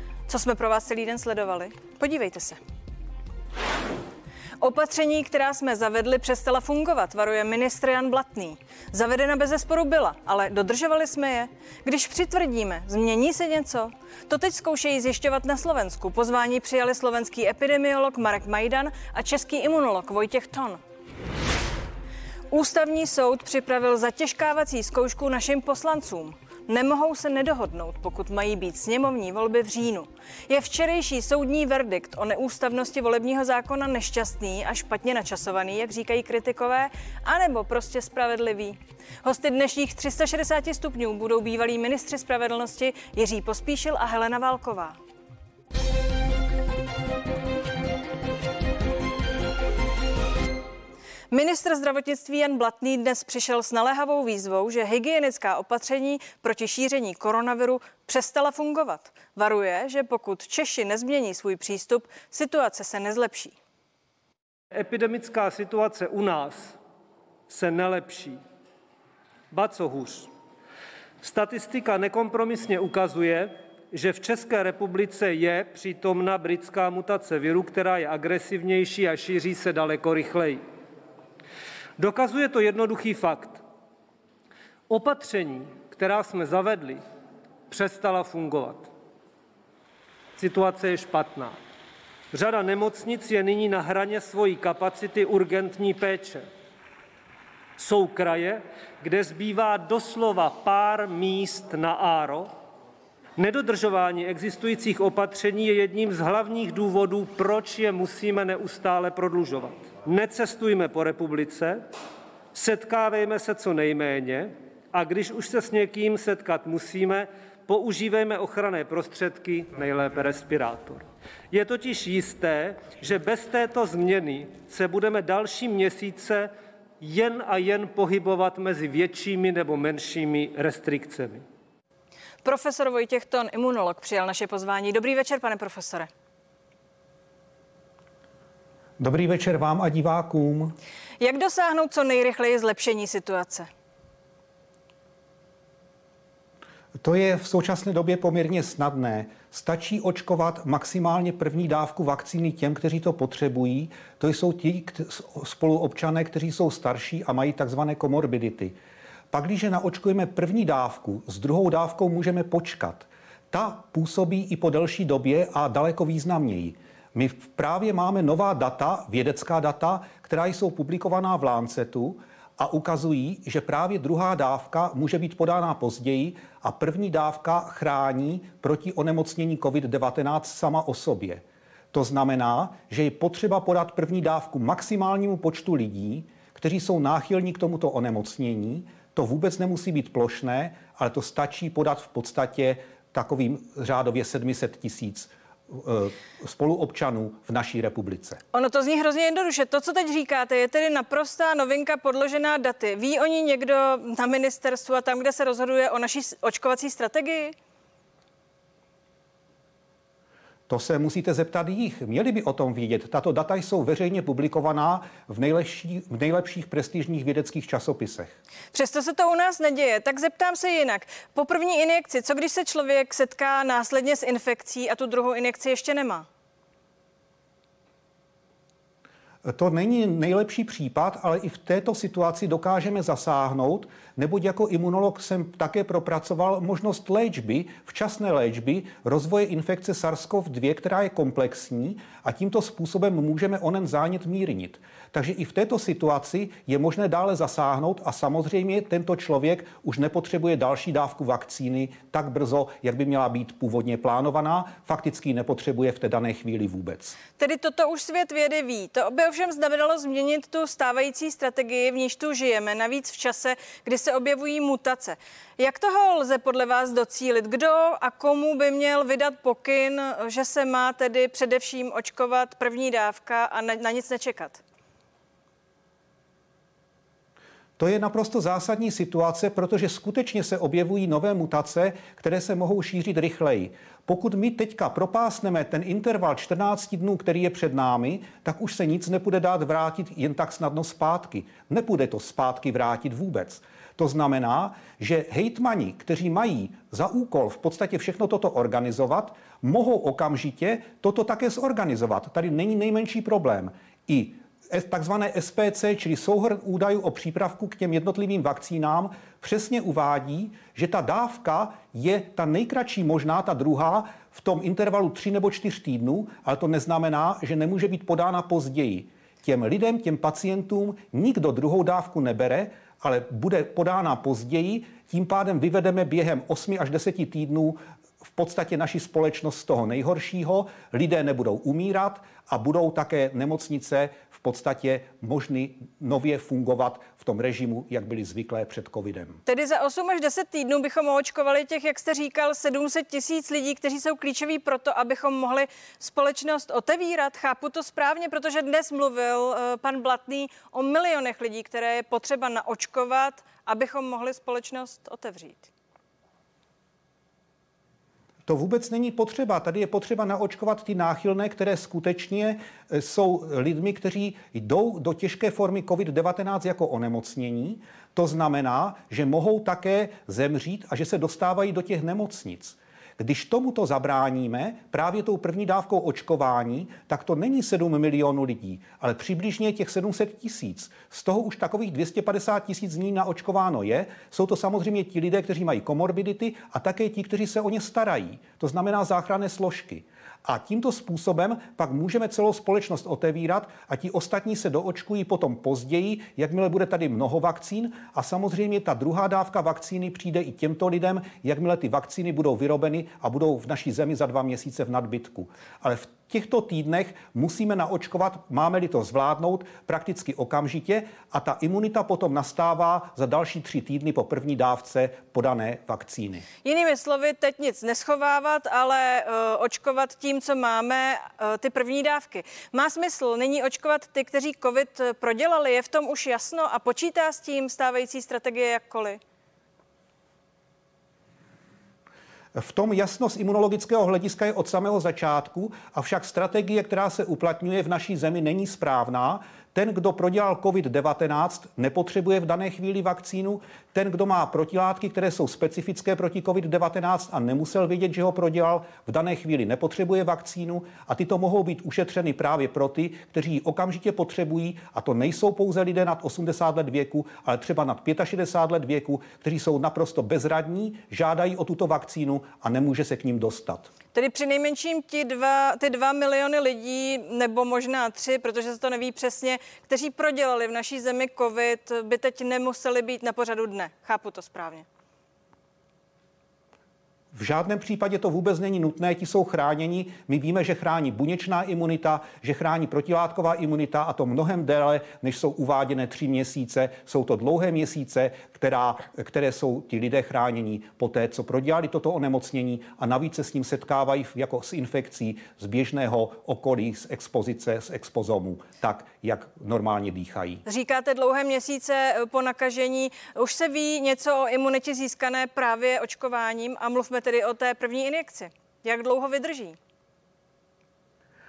Co jsme pro vás celý den sledovali? Podívejte se. Opatření, která jsme zavedli, přestala fungovat, varuje ministr Jan Blatný. Zavedena bez zesporu byla, ale dodržovali jsme je. Když přitvrdíme, změní se něco? To teď zkoušejí zjišťovat na Slovensku. Pozvání přijali slovenský epidemiolog Marek Majdan a český imunolog Vojtěch Ton. Ústavní soud připravil zatěžkávací zkoušku našim poslancům. Nemohou se nedohodnout, pokud mají být sněmovní volby v říjnu. Je včerejší soudní verdikt o neústavnosti volebního zákona nešťastný a špatně načasovaný, jak říkají kritikové, anebo prostě spravedlivý? Hosty dnešních 360 stupňů budou bývalí ministři spravedlnosti Jiří Pospíšil a Helena Válková. Ministr zdravotnictví Jan Blatný dnes přišel s naléhavou výzvou, že hygienická opatření proti šíření koronaviru přestala fungovat. Varuje, že pokud Češi nezmění svůj přístup, situace se nezlepší. Epidemická situace u nás se nelepší. Ba co hůř. Statistika nekompromisně ukazuje, že v České republice je přítomna britská mutace viru, která je agresivnější a šíří se daleko rychleji. Dokazuje to jednoduchý fakt. Opatření, která jsme zavedli, přestala fungovat. Situace je špatná. Řada nemocnic je nyní na hraně svojí kapacity urgentní péče. Jsou kraje, kde zbývá doslova pár míst na áro. Nedodržování existujících opatření je jedním z hlavních důvodů, proč je musíme neustále prodlužovat necestujme po republice, setkávejme se co nejméně a když už se s někým setkat musíme, používejme ochranné prostředky, nejlépe respirátor. Je totiž jisté, že bez této změny se budeme další měsíce jen a jen pohybovat mezi většími nebo menšími restrikcemi. Profesor Vojtěch Ton, imunolog, přijal naše pozvání. Dobrý večer, pane profesore. Dobrý večer vám a divákům. Jak dosáhnout co nejrychleji zlepšení situace? To je v současné době poměrně snadné. Stačí očkovat maximálně první dávku vakcíny těm, kteří to potřebují. To jsou ti spoluobčané, kteří jsou starší a mají takzvané komorbidity. Pak, když naočkujeme první dávku, s druhou dávkou můžeme počkat. Ta působí i po delší době a daleko významněji. My právě máme nová data, vědecká data, která jsou publikovaná v Lancetu a ukazují, že právě druhá dávka může být podána později a první dávka chrání proti onemocnění COVID-19 sama o sobě. To znamená, že je potřeba podat první dávku maximálnímu počtu lidí, kteří jsou náchylní k tomuto onemocnění. To vůbec nemusí být plošné, ale to stačí podat v podstatě takovým řádově 700 tisíc spoluobčanů v naší republice. Ono to zní hrozně jednoduše. To, co teď říkáte, je tedy naprostá novinka podložená daty. Ví oni někdo na ministerstvu a tam, kde se rozhoduje o naší očkovací strategii? To se musíte zeptat jich. Měli by o tom vědět. Tato data jsou veřejně publikovaná v, nejlepší, v nejlepších prestižních vědeckých časopisech. Přesto se to u nás neděje, tak zeptám se jinak. Po první injekci, co když se člověk setká následně s infekcí a tu druhou injekci ještě nemá? To není nejlepší případ, ale i v této situaci dokážeme zasáhnout, neboť jako imunolog jsem také propracoval možnost léčby, včasné léčby, rozvoje infekce SARS-CoV-2, která je komplexní a tímto způsobem můžeme onen zánět mírnit. Takže i v této situaci je možné dále zasáhnout a samozřejmě tento člověk už nepotřebuje další dávku vakcíny tak brzo, jak by měla být původně plánovaná. Fakticky nepotřebuje v té dané chvíli vůbec. Tedy toto už svět vědy ví. To by ovšem znamenalo změnit tu stávající strategii, v níž tu žijeme, navíc v čase, kdy se objevují mutace. Jak toho lze podle vás docílit? Kdo a komu by měl vydat pokyn, že se má tedy především očkovat první dávka a na, na nic nečekat? To je naprosto zásadní situace, protože skutečně se objevují nové mutace, které se mohou šířit rychleji. Pokud my teďka propásneme ten interval 14 dnů, který je před námi, tak už se nic nepůjde dát vrátit jen tak snadno zpátky. Nepůjde to zpátky vrátit vůbec. To znamená, že hejtmani, kteří mají za úkol v podstatě všechno toto organizovat, mohou okamžitě toto také zorganizovat. Tady není nejmenší problém. I takzvané SPC, čili souhrn údajů o přípravku k těm jednotlivým vakcínám, přesně uvádí, že ta dávka je ta nejkratší možná, ta druhá, v tom intervalu 3 nebo 4 týdnů, ale to neznamená, že nemůže být podána později. Těm lidem, těm pacientům nikdo druhou dávku nebere, ale bude podána později, tím pádem vyvedeme během 8 až 10 týdnů v podstatě naši společnost z toho nejhoršího, lidé nebudou umírat a budou také nemocnice podstatě možný nově fungovat v tom režimu, jak byli zvyklé před covidem. Tedy za 8 až 10 týdnů bychom očkovali těch, jak jste říkal, 700 tisíc lidí, kteří jsou klíčoví pro to, abychom mohli společnost otevírat. Chápu to správně, protože dnes mluvil eh, pan Blatný o milionech lidí, které je potřeba naočkovat, abychom mohli společnost otevřít. To vůbec není potřeba. Tady je potřeba naočkovat ty náchylné, které skutečně e, jsou lidmi, kteří jdou do těžké formy COVID-19 jako onemocnění. To znamená, že mohou také zemřít a že se dostávají do těch nemocnic. Když tomuto zabráníme právě tou první dávkou očkování, tak to není 7 milionů lidí, ale přibližně těch 700 tisíc. Z toho už takových 250 tisíc dní naočkováno je. Jsou to samozřejmě ti lidé, kteří mají komorbidity a také ti, kteří se o ně starají. To znamená záchranné složky. A tímto způsobem pak můžeme celou společnost otevírat a ti ostatní se doočkují potom později, jakmile bude tady mnoho vakcín. A samozřejmě ta druhá dávka vakcíny přijde i těmto lidem, jakmile ty vakcíny budou vyrobeny a budou v naší zemi za dva měsíce v nadbytku. Ale v těchto týdnech musíme naočkovat, máme-li to zvládnout, prakticky okamžitě a ta imunita potom nastává za další tři týdny po první dávce podané vakcíny. Jinými slovy, teď nic neschovávat, ale uh, očkovat tím, co máme, uh, ty první dávky. Má smysl nyní očkovat ty, kteří COVID prodělali, je v tom už jasno a počítá s tím stávající strategie jakkoliv? V tom jasno z imunologického hlediska je od samého začátku, avšak strategie, která se uplatňuje v naší zemi, není správná. Ten, kdo prodělal COVID-19, nepotřebuje v dané chvíli vakcínu. Ten, kdo má protilátky, které jsou specifické proti COVID-19 a nemusel vědět, že ho prodělal, v dané chvíli nepotřebuje vakcínu a tyto mohou být ušetřeny právě pro ty, kteří ji okamžitě potřebují a to nejsou pouze lidé nad 80 let věku, ale třeba nad 65 let věku, kteří jsou naprosto bezradní, žádají o tuto vakcínu a nemůže se k ním dostat. Tedy při nejmenším ti dva, ty dva miliony lidí, nebo možná tři, protože se to neví přesně, kteří prodělali v naší zemi COVID, by teď nemuseli být na pořadu dne. Chápu to správně. V žádném případě to vůbec není nutné, ti jsou chráněni. My víme, že chrání buněčná imunita, že chrání protilátková imunita a to mnohem déle, než jsou uváděné tři měsíce. Jsou to dlouhé měsíce, která, které jsou ti lidé chráněni po té, co prodělali toto onemocnění a navíc se s ním setkávají jako s infekcí z běžného okolí, z expozice, z expozomu, tak, jak normálně dýchají. Říkáte dlouhé měsíce po nakažení. Už se ví něco o imunitě získané právě očkováním a mluvme tedy o té první injekci. Jak dlouho vydrží?